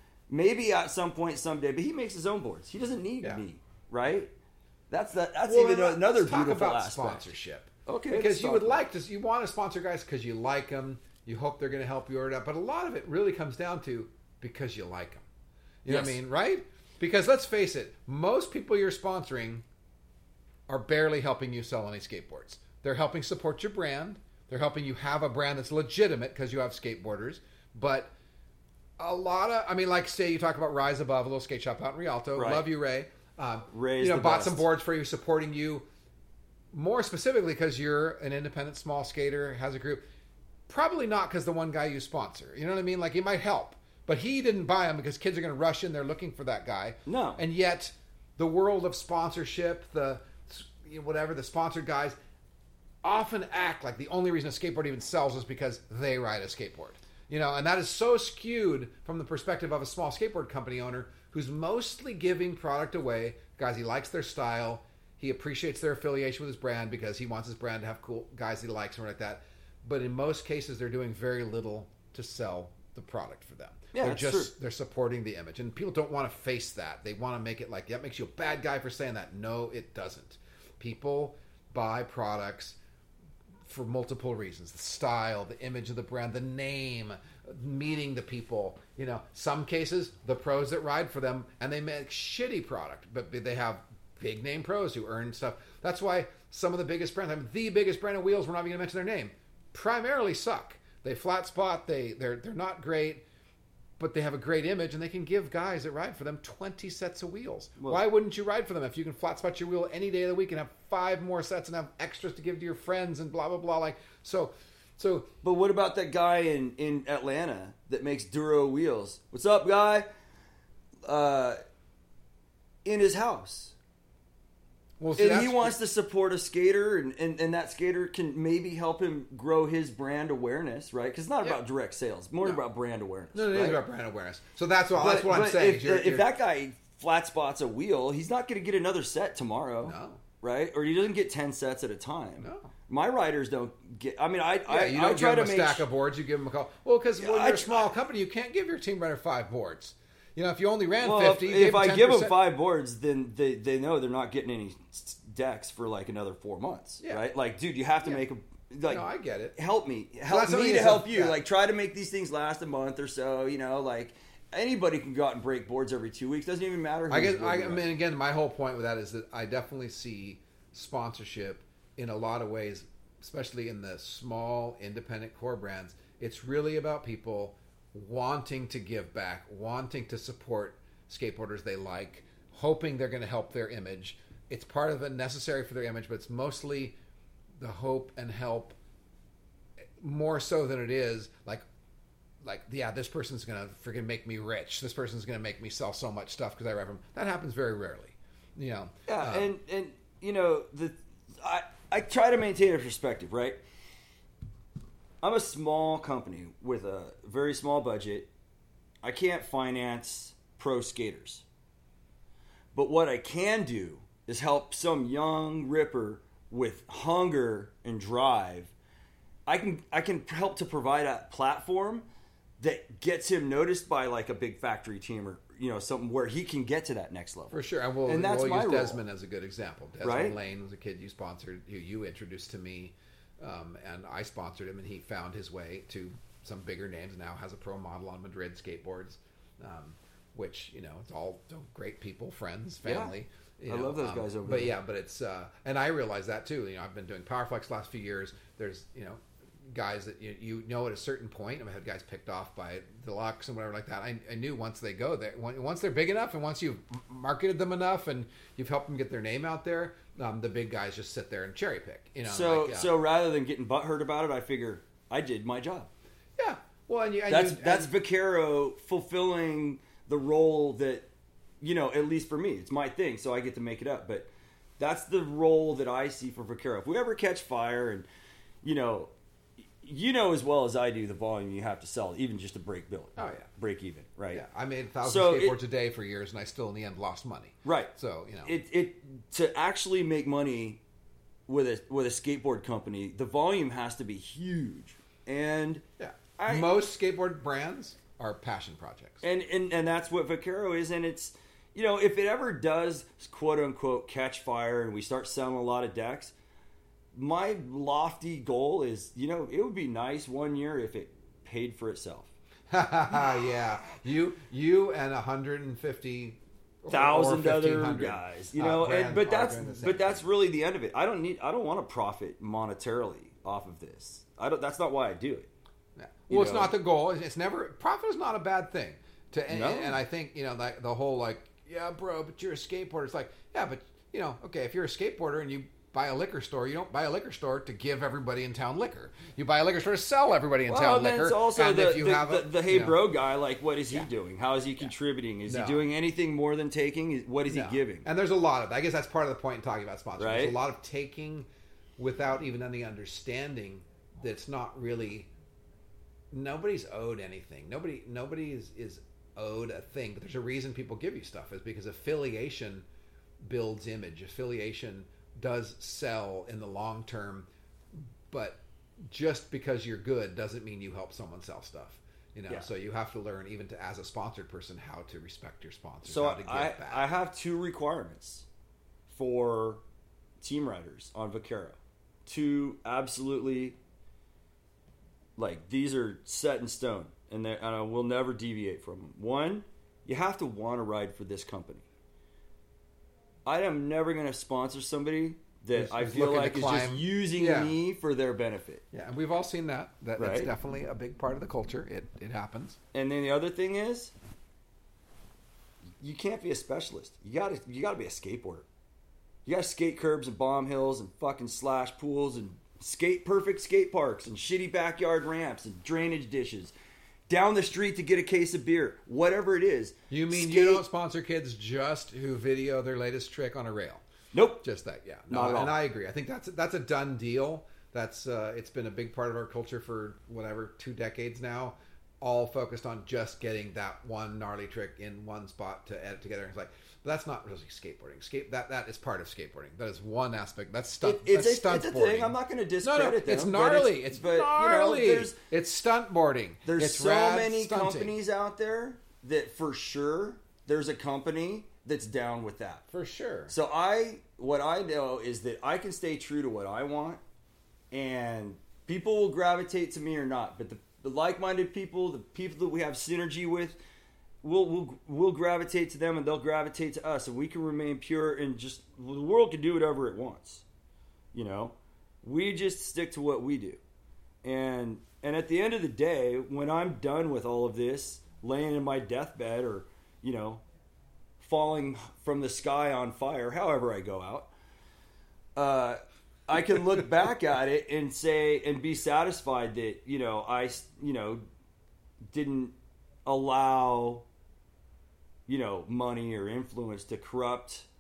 maybe at some point someday. But he makes his own boards. He doesn't need Yeah. me, right? That's the, that's Well, even another beautiful about aspect. sponsorship. Okay, because you would about like to, you want to sponsor guys because you like them. You hope they're going to help you or not. But a lot of it really comes down to because you like them. You know what I mean, right? Because let's face it, most people you're sponsoring are barely helping you sell any skateboards. They're helping support your brand. They're helping you have a brand that's legitimate because you have skateboarders. But a lot of, I mean, like say you talk about Rise Above, a little skate shop out in Rialto. Right. Love you, Ray. Um, Ray's you know, bought best. some boards for you, supporting you. More specifically, because you're an independent small skater, has a group. Probably not because the one guy you sponsor. You know what I mean? Like he might help, but he didn't buy them because kids are going to rush in. They're looking for that guy. No. And yet, the world of sponsorship, the you know, whatever the sponsored guys, often act like the only reason a skateboard even sells is because they ride a skateboard. You know, and that is so skewed from the perspective of a small skateboard company owner who's mostly giving product away. Guys, he likes their style. He appreciates their affiliation with his brand because he wants his brand to have cool guys he likes and like that. But in most cases, they're doing very little to sell the product for them. Yeah, they're just true. they're supporting the image, and people don't want to face that. They want to make it like that makes you a bad guy for saying that. No, it doesn't. People buy products for multiple reasons: the style, the image of the brand, the name, meeting the people. You know, some cases the pros that ride for them, and they make shitty product, but they have big name pros who earn stuff. That's why some of the biggest brands, I mean, the biggest brand of wheels, we're not even going to mention their name, primarily suck. They flat spot. They they're they're not great but they have a great image and they can give guys that ride for them 20 sets of wheels. Well- Why wouldn't you ride for them if you can flat spot your wheel any day of the week and have five more sets and have extras to give to your friends and blah blah blah like so so But what about that guy in, in Atlanta that makes Duro wheels? What's up, guy? Uh, in his house. Well see, and he wants to support a skater, and, and, and that skater can maybe help him grow his brand awareness, right? Because it's not Yeah. about direct sales, more No. about brand awareness. no, no, it is about brand awareness. So that's all. But- that's what I'm saying. If, You're- if you're- that guy flat spots a wheel, he's not going to get another set tomorrow. No. Right? Or he doesn't get 10 sets at a time. No. My riders don't get. I mean, I, yeah, I, you I don't try give to them a make. stack of boards. You give them a call. Well, because when you're a small company, you can't give your team rider five boards. You know, if you only ran well, 50, if, if I give them five boards, then they, they know they're not getting any decks for like another four months. Yeah. Right? Like, dude, you have to Yeah. make a. Like, No, I get it. help me help I me to help you like try to make these things last a month or so you know like anybody can go out and break boards every two weeks doesn't even matter I guess I, I mean again, my whole point with that is that I definitely see sponsorship in a lot of ways, especially in the small independent core brands. It's really about people wanting to give back, wanting to support skateboarders they like, hoping they're going to help their image. It's part of it necessary for their image, but it's mostly the hope and help more so than it is like like yeah this person's gonna freaking make me rich this person's gonna make me sell so much stuff because i rep them that happens very rarely you know Yeah, Uh, and and you know the I I try to maintain a perspective, right? I'm a small company with a very small budget. I can't finance pro skaters. But what I can do is help some young ripper with hunger and drive. I can I can help to provide a platform that gets him noticed by like a big factory team or you know something where he can get to that next level. For sure, and we'll, And that's we'll use role. Desmond as a good example. Desmond Right? Lane was a kid you sponsored, you, you introduced to me, um, and I sponsored him, and he found his way to some bigger names. Now has a pro model on Madrid skateboards, um, which you know it's all great people, friends, family. you I know, love those um, guys over But there. yeah, but it's uh, and I realize that too. You know, I've been doing Powerflex the last few years. There's you know guys that you, you know at a certain point. I've had guys picked off by Deluxe and whatever like that. I, I knew once they go there, once they're big enough, and once you've marketed them enough, and you've helped them get their name out there, um, the big guys just sit there and cherry pick. You know, So like, uh, so rather than getting butthurt about it, I figure I did my job. yeah. Well, and you, and That's you, that's and- Vaquero fulfilling the role that you know at least for me it's my thing, so I get to make it up. But that's the role that I see for Vaquero. If we ever catch fire, and you know, you know as well as I do the volume you have to sell, even just to break bill. Oh, yeah. break even, right? yeah. I made thousands So of it- skateboards a day for years, and I still in the end lost money. Right. So you know, it it to actually make money with a with a skateboard company, the volume has to be huge. And yeah. I- Most skateboard brands are passion projects. and and and that's what Vaquero is and it's you know, if it ever does quote unquote catch fire and we start selling a lot of decks, my lofty goal is, you know, it would be nice one year if it paid for itself. yeah, you you and 150 or- thousand other guys, you uh, know. brands and, but that's but that's thing. really the end of it. I don't need. I don't want to profit monetarily off of this. I don't. That's not why I do it. You Well, it's know. not the goal. It's never profit is not a bad thing. To and, and I think you know like the whole like yeah, bro, but you're a skateboarder. It's like yeah, but you know okay, if you're a skateboarder and you buy a liquor store, you don't buy a liquor store to give everybody in town liquor. You buy a liquor store to sell everybody in Well, town and liquor. it's also and the, if you the, have a, the, the hey you know, bro guy. Like, what is he Yeah. doing? How is he contributing? Is No. he doing anything more than taking? What is No. he giving? And there's a lot of. I guess that's part of the point in talking about sponsors. Right. There's a lot of taking without even any understanding that's not really. Nobody's owed anything. Nobody. Nobody is is owed a thing. But there's a reason people give you stuff. Is because affiliation builds image. Affiliation does sell in the long term, but just because you're good doesn't mean you help someone sell stuff. You know, Yeah. so you have to learn even to as a sponsored person how to respect your sponsors. So how to give I. I have two requirements for team riders on Vaquero. Two absolutely like these are set in stone, and and I will never deviate from them. One, you have to want to ride for this company. I am never going to sponsor somebody that Who's- I who's feel looking to like is just climb. using Yeah. me for their benefit. Yeah, and we've all seen that. that That's Right. definitely a big part of the culture. It it happens. And then the other thing is, you can't be a specialist. You got to you got to be a skateboarder. You got to skate curbs and bomb hills and fucking slash pools and skate perfect skate parks and shitty backyard ramps and drainage dishes. Down the street to get a case of beer, whatever it is. You mean skate- you don't sponsor kids just who video their latest trick on a rail? Nope. Just that, yeah. No, Not at all. and I agree. I think that's that's a done deal. That's uh, it's been a big part of our culture for whatever two decades now. All focused on just getting that one gnarly trick in one spot to edit together. It's like, but that's not really skateboarding. Skate that that is part of skateboarding. That is one aspect. That's stunt. It- it's, that's a, stunt it's a boarding. thing. I'm not going to No, discredit no, them. it's gnarly. It's, but, gnarly. You know, there's it's stunt boarding. There's it's so many stunting. companies out there that for sure there's a company that's down with that. for sure. So I what I know is that I can stay true to what I want and people will gravitate to me or not, but the, the like-minded people, the people that we have synergy with, we'll, we'll we'll gravitate to them and they'll gravitate to us and we can remain pure and just the world can do whatever it wants. You know? We just stick to what we do. And and at the end of the day, when I'm done with all of this, laying in my deathbed or, you know, falling from the sky on fire, however I go out, uh, I can look back at it and say and be satisfied that you know I you know didn't allow you know money or influence to corrupt.